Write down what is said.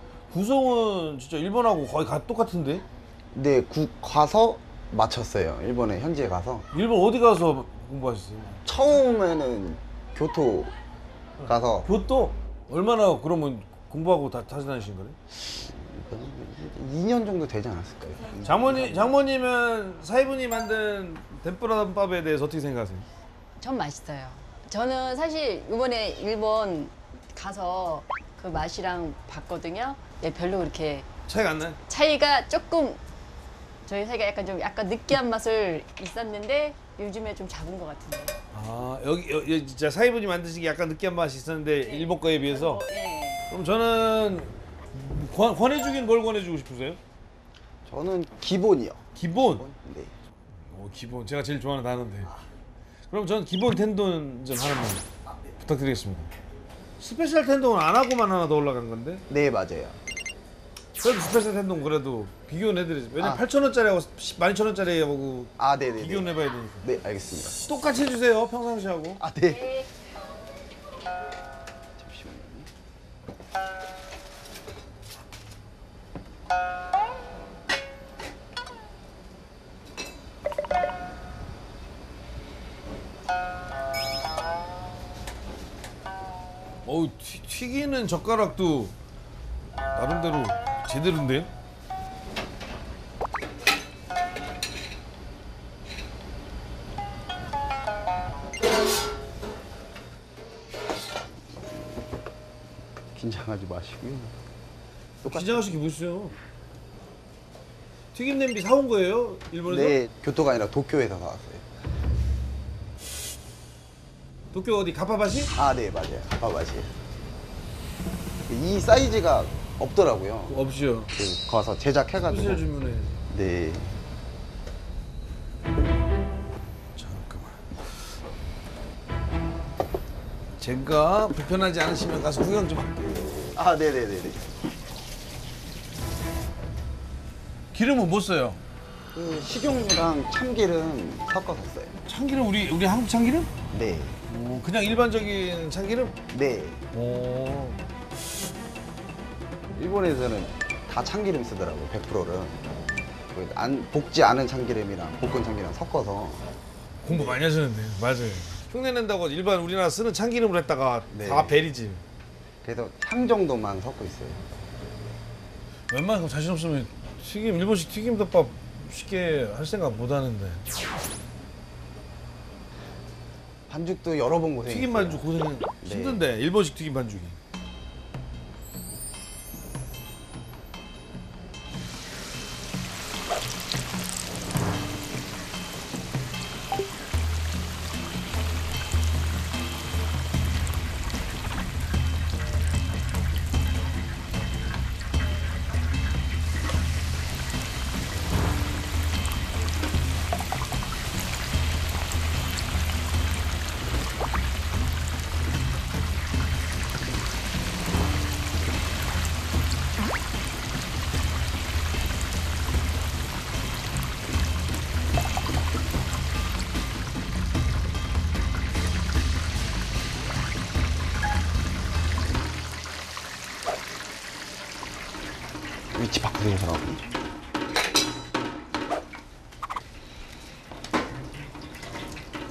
구성은 진짜 일본하고 거의 가, 똑같은데. 네, 국 가서 마쳤어요. 일본에 현지에 가서 일본 어디 가서 공부하셨어요? 처음에는 교토 가서 교토 얼마나 그러면 공부하고 다 다시 다니신 거예요? 2년 정도 되지 않았을까요? 장모님 장모님은 사이분이 만든 덴뿌라 덤밥에 대해서 어떻게 생각하세요? 전 맛있어요. 저는 사실 이번에 일본 가서 그 맛이랑 봤거든요. 예, 별로 그렇게 차이가 안 나요? 차이가 조금 저희 사이가 약간 좀 약간 느끼한 맛을 있었는데 요즘에 좀 작은 것 같은데. 아 여기, 여기 진짜 사이분이 만드신 게 약간 느끼한 맛이 있었는데 일본 거에 비해서 예. 그럼 저는 권, 권해주긴 뭘 권해주고 싶으세요? 저는 기본이요. 기본. 네. 오, 기본 제가 제일 좋아하는 단어인데. 그럼 전 기본 텐돈 좀 하나만 부탁드리겠습니다. 스페셜 텐동은 안 하고만 하나 더 올라간 건데. 네, 맞아요. 그래도 스페셜 텐동 그래도 비교는 해드리죠. 왜냐면 아. 8,000원짜리하고 12,000원짜리하고 아, 네, 네. 비교는 네. 해봐야 되니까. 네, 알겠습니다. 똑같이 해주세요 평상시하고. 아, 네. 튀, 튀기는 젓가락도 나름대로 제대로인데. 긴장하지 마시고요. 똑같- 긴장하시기 보시죠. 튀김 냄비 사온 거예요 일본에서? 네, 교토가 아니라 도쿄에서 나왔어요. 도쿄 어디 가파바시? 아, 네, 맞아요. 아, 맞아요. 이 사이즈가 없더라고요. 없이요. 그 가서 제작해가지고. 소시지 주문해. 네. 잠깐만. 제가 불편하지 않으시면 가서 구경 좀 할게요. 아, 네네네네. 기름은 못 써요. 그 식용유랑 참기름 섞어서 써요. 참기름 우리 우리 한국 참기름? 네. 오, 그냥 일반적인 참기름? 네. 오. 일본에서는 다 참기름 쓰더라고요, 100%를. 그 안, 볶지 않은 참기름이랑 볶은 참기름 섞어서. 공부 많이 하시는데 맞아요. 흉내 낸다고 일반 우리나라 쓰는 참기름으로 했다가 네. 다 베리지. 그래서 향 정도만 섞고 있어요. 웬만큼 자신 없으면 튀김 일본식 튀김 덮밥 쉽게 할 생각 못 하는데 반죽도 여러 번 고생했어요. 튀김 반죽 고생 네. 힘든데 일본식 튀김 반죽이. 위치 바꾸세요, 사람.